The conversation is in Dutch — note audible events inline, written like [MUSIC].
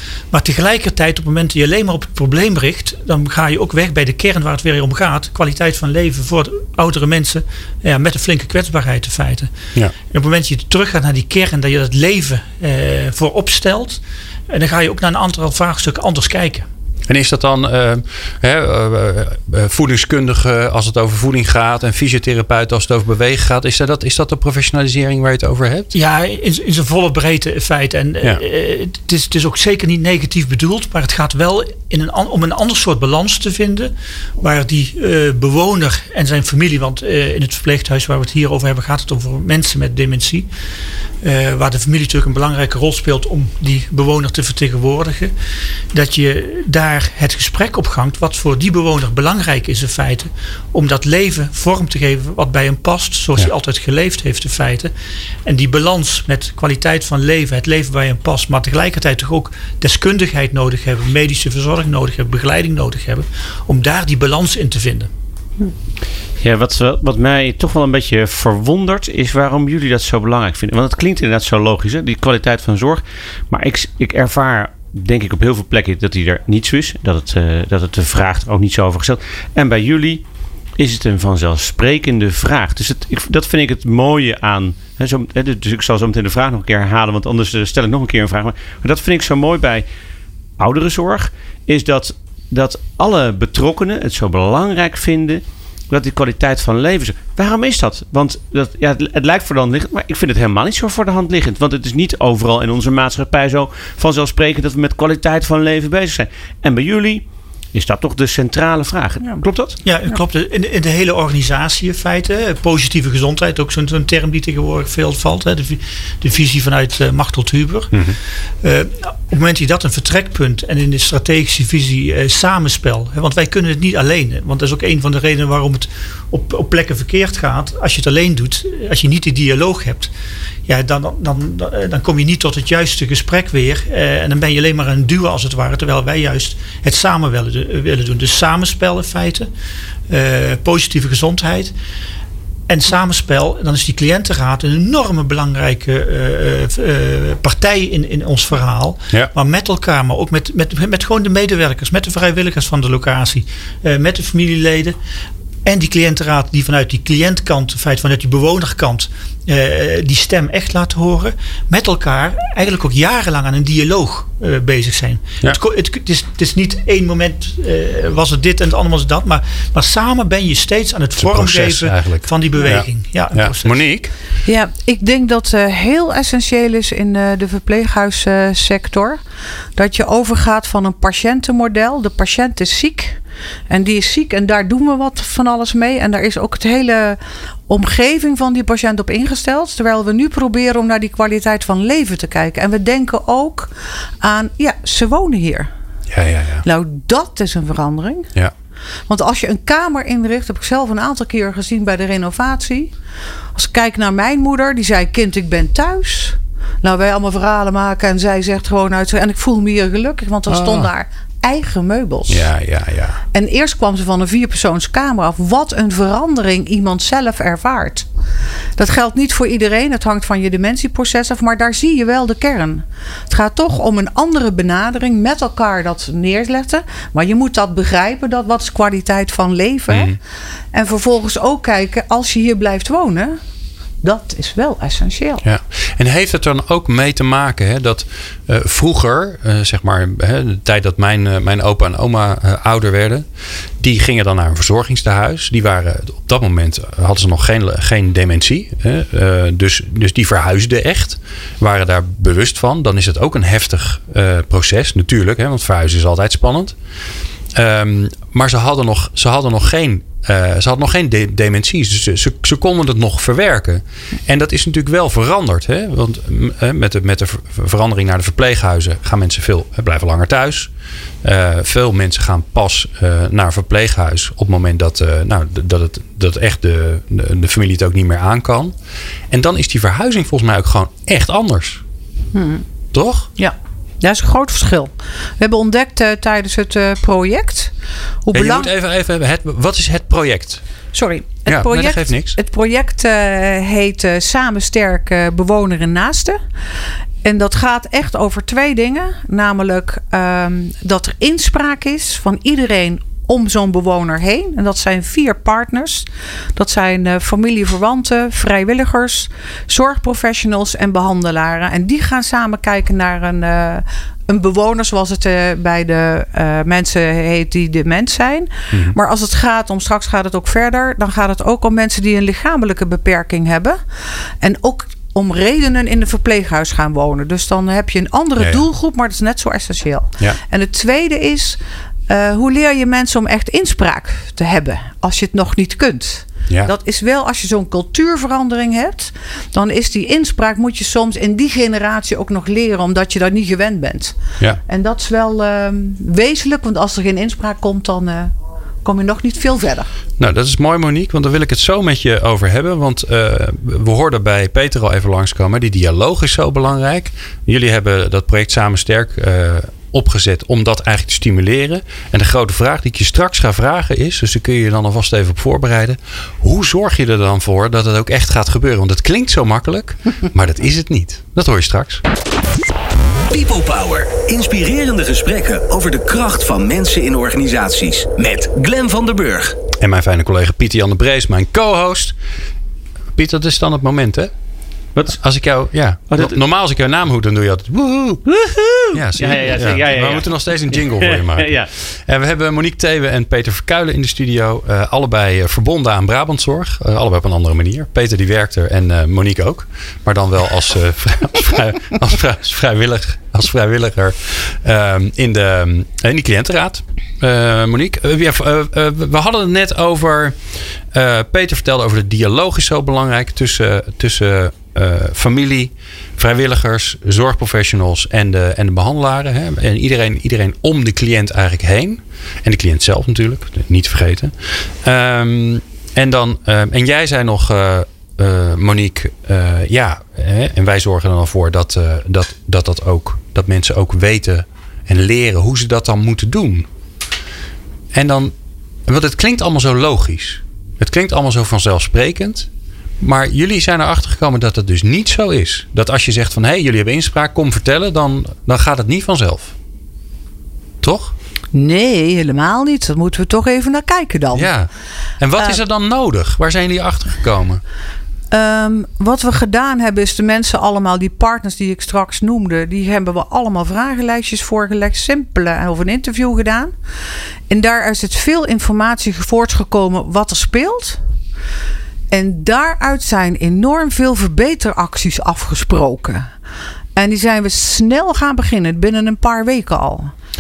Maar tegelijkertijd, op het moment dat je alleen maar op het probleem richt, dan ga je ook weg bij de kern waar het weer om gaat. Kwaliteit van leven voor oudere mensen ja, met een flinke kwetsbaarheid in feite. Ja. En op het moment dat je teruggaat naar die kern, dat je dat leven eh, voorop stelt, en dan ga je ook naar een aantal vraagstukken anders kijken. En is dat dan uh, hè, uh, voedingskundige als het over voeding gaat en fysiotherapeut als het over bewegen gaat? Is dat, is dat de professionalisering waar je het over hebt? Ja, in, in zijn volle breedte in feite. En ja. het, is, het is ook zeker niet negatief bedoeld, maar het gaat wel in een, om een ander soort balans te vinden. Waar die bewoner en zijn familie, want in het verpleeghuis waar we het hier over hebben, gaat het over mensen met dementie. waar de familie natuurlijk een belangrijke rol speelt om die bewoner te vertegenwoordigen. Dat je daar het gesprek op gangt wat voor die bewoner belangrijk is in feite. Om dat leven vorm te geven wat bij hem past, zoals hij altijd geleefd heeft in feite. En die balans met kwaliteit van leven, het leven bij hem past, maar tegelijkertijd toch ook deskundigheid nodig hebben, medische verzorging nodig hebben, begeleiding nodig hebben, om daar die balans in te vinden. Ja, wat, wat mij toch wel een beetje verwondert is waarom jullie dat zo belangrijk vinden. Want het klinkt inderdaad zo logisch, hè? die kwaliteit van zorg. Maar ik, ik ervaar denk ik op heel veel plekken dat hij er niet zo is. Dat het, uh, dat het de vraag ook niet zo over gesteld. En bij jullie is het een vanzelfsprekende vraag. Dus het, ik, dat vind ik het mooie aan. Hè, zo, hè, dus ik zal zo meteen de vraag nog een keer herhalen, want anders uh, stel ik nog een keer een vraag. Maar, maar, dat vind ik zo mooi bij ouderenzorg. Is dat, dat alle betrokkenen het zo belangrijk vinden dat die kwaliteit van leven. Waarom is dat? Want dat, ja, het, het, lijkt voor de hand liggend, maar ik vind het helemaal niet zo voor de hand liggend. Want het is niet overal in onze maatschappij zo vanzelfsprekend dat we met kwaliteit van leven bezig zijn. En bij jullie is dat toch de centrale vraag. Klopt dat? Ja, klopt. In, in de hele organisatie in feite. Positieve gezondheid, ook zo'n term die tegenwoordig veel valt. Hè. De, de visie vanuit uh, Machtel Huber. Mm -hmm. uh, op het moment dat je dat een vertrekpunt en in de strategische visie uh, samenspel. Hè, want wij kunnen het niet alleen. Want dat is ook een van de redenen waarom het op, op plekken verkeerd gaat. Als je het alleen doet, als je niet die dialoog hebt ja, dan, dan, dan kom je niet tot het juiste gesprek weer. Uh, en dan ben je alleen maar een duo als het ware. Terwijl wij juist het samen willen, willen doen. Dus samenspel in feite. Uh, positieve gezondheid. En samenspel, dan is die cliëntenraad een enorme belangrijke uh, partij in, in ons verhaal. Ja. Maar met elkaar, maar ook met, met, met gewoon de medewerkers, met de vrijwilligers van de locatie, met de familieleden. En die cliëntenraad die vanuit die cliëntkant, in feite vanuit die bewonerkant, uh, die stem echt laten horen. Met elkaar eigenlijk ook jarenlang aan een dialoog uh, bezig zijn. Ja. Het, het, het, is, het, is, niet één moment uh, was het dit en het andere was het dat. Maar, maar samen ben je steeds aan het, het vormgeven van die beweging. Ja, ja, ja. Monique? Ja, ik denk dat heel essentieel is in de verpleeghuissector. dat je overgaat van een patiëntenmodel. De patiënt is ziek. En die is ziek en daar doen we wat van alles mee. En daar is ook het hele omgeving van die patiënt op ingesteld. Terwijl we nu proberen om naar die kwaliteit van leven te kijken. En we denken ook aan, ja, ze wonen hier. Ja, ja, ja. Nou, dat is een verandering. Ja. Want als je een kamer inricht, heb ik zelf een aantal keer gezien bij de renovatie. Als ik kijk naar mijn moeder, die zei: Kind, ik ben thuis. Nou, wij allemaal verhalen maken en zij zegt gewoon uit. En ik voel me hier gelukkig, want er ah. stond daar eigen meubels. Ja, ja, ja. En eerst kwam ze van een vierpersoonskamer af. Wat een verandering iemand zelf ervaart. Dat geldt niet voor iedereen. Het hangt van je dementieproces af. Maar daar zie je wel de kern. Het gaat toch om een andere benadering. Met elkaar dat neerleggen. Maar je moet dat begrijpen. Dat wat is kwaliteit van leven. Mm. En vervolgens ook kijken. Als je hier blijft wonen dat is wel essentieel. Ja. En heeft het dan ook mee te maken hè, dat uh, vroeger, uh, zeg maar, hè, de tijd dat mijn, uh, mijn opa en oma ouder werden, die gingen dan naar een verzorgingstehuis. Die waren op dat moment hadden ze nog geen, geen dementie. Hè, dus, dus die verhuisden echt. Waren daar bewust van. Dan is het ook een heftig proces, natuurlijk. Hè, want verhuizen is altijd spannend. Um, maar ze hadden nog, ze hadden nog geen uh, ze hadden nog geen de dementie. Dus ze, ze, ze, konden het nog verwerken. En dat is natuurlijk wel veranderd. Hè? Want uh, met, de, met de verandering naar de verpleeghuizen gaan mensen veel uh, blijven langer thuis. veel mensen gaan pas naar een verpleeghuis op het moment dat, nou, dat, het, dat echt de, de, de, familie het ook niet meer aan kan. En dan is die verhuizing volgens mij ook gewoon echt anders. Hmm. Toch? Ja. Dat is een groot verschil. We hebben ontdekt uh, tijdens het uh, project hoe ja, belangrijk. Je moet even, even het, wat is het project? Sorry. Het ja, project, nee, geeft niks. Het project uh, heet Samen Sterk Bewoner en Naasten. En dat gaat echt over twee dingen. Namelijk um, dat er inspraak is van iedereen om zo'n bewoner heen. En dat zijn vier partners. Dat zijn uh, familieverwanten, vrijwilligers, zorgprofessionals en behandelaren. En die gaan samen kijken naar een, uh, een bewoner, zoals het uh, bij de mensen heet die dement zijn. Mm-hmm. Maar als het gaat om, straks gaat het ook verder, dan gaat het ook om mensen die een lichamelijke beperking hebben. En ook om redenen in een verpleeghuis gaan wonen. Dus dan heb je een andere ja, ja. doelgroep, maar dat is net zo essentieel. Ja. En het tweede is uh, hoe leer je mensen om echt inspraak te hebben als je het nog niet kunt? Ja. Dat is wel als je zo'n cultuurverandering hebt, dan is die inspraak moet je soms in die generatie ook nog leren, omdat je dat niet gewend bent. Ja. En dat is wel uh, wezenlijk, want als er geen inspraak komt, dan. Uh, kom je nog niet veel verder. Nou, dat is mooi, Monique, want daar wil ik het zo met je over hebben. Want uh, we hoorden bij Peter al even langskomen. Die dialoog is zo belangrijk. Jullie hebben dat project Samen Sterk uh, opgezet om dat eigenlijk te stimuleren. En de grote vraag die ik je straks ga vragen is, dus daar kun je je dan alvast even op voorbereiden. Hoe zorg je er dan voor dat het ook echt gaat gebeuren? Want het klinkt zo makkelijk, [LAUGHS] maar dat is het niet. Dat hoor je straks. People Power. Inspirerende gesprekken over de kracht van mensen in organisaties. Met Glen van der Burg. En mijn fijne collega Pieter Jan de Brees, mijn co-host. Pieter, dat is dan het moment, hè? Wat? Als ik jou, ja. Oh, dat, Normaal als ik jouw naam hoed, dan doe je altijd woehoe. Woehoe. Ja, ja, ja, ja, ja, ja, Maar we moeten nog steeds een jingle voor je [LAUGHS] maken. ja. En we hebben Monique Thewe en Peter Verkuilen in de studio. Uh, allebei uh, verbonden aan Brabantzorg. Uh, allebei op een andere manier. Peter die werkt er en Monique ook. Maar dan wel als, [LAUGHS] als, vrij, als, vrij, als, vrijwillig, als vrijwilliger ehm, in, de, in die cliëntenraad. Monique, we hadden het net over... Peter vertelde over de dialoog is zo belangrijk tussen... tussen uh, familie, vrijwilligers, zorgprofessionals en de, en de behandelaren. Hè? En iedereen, iedereen om de cliënt eigenlijk heen. En de cliënt zelf natuurlijk, niet te vergeten. Um, en, dan, um, en jij zei nog, uh, uh, Monique, ja, hè? en wij zorgen er dan voor dat, dat, dat, dat, ook, dat mensen ook weten en leren hoe ze dat dan moeten doen. En dan, want het klinkt allemaal zo logisch. Het klinkt allemaal zo vanzelfsprekend. Maar jullie zijn erachter gekomen dat het dus niet zo is. Dat als je zegt van hé, hey, jullie hebben inspraak, kom vertellen, dan, dan gaat het niet vanzelf. Toch? Nee, helemaal niet. Daar moeten we toch even naar kijken dan. Ja. En wat uh, is er dan nodig? Waar zijn jullie achter gekomen? Um, wat we gedaan hebben is de mensen allemaal, die partners die ik straks noemde, die hebben we allemaal vragenlijstjes voorgelegd, simpele of een interview gedaan. En daar is het veel informatie voortgekomen wat er speelt. En daaruit zijn enorm veel verbeteracties afgesproken. En die zijn we snel gaan beginnen, binnen een paar weken al.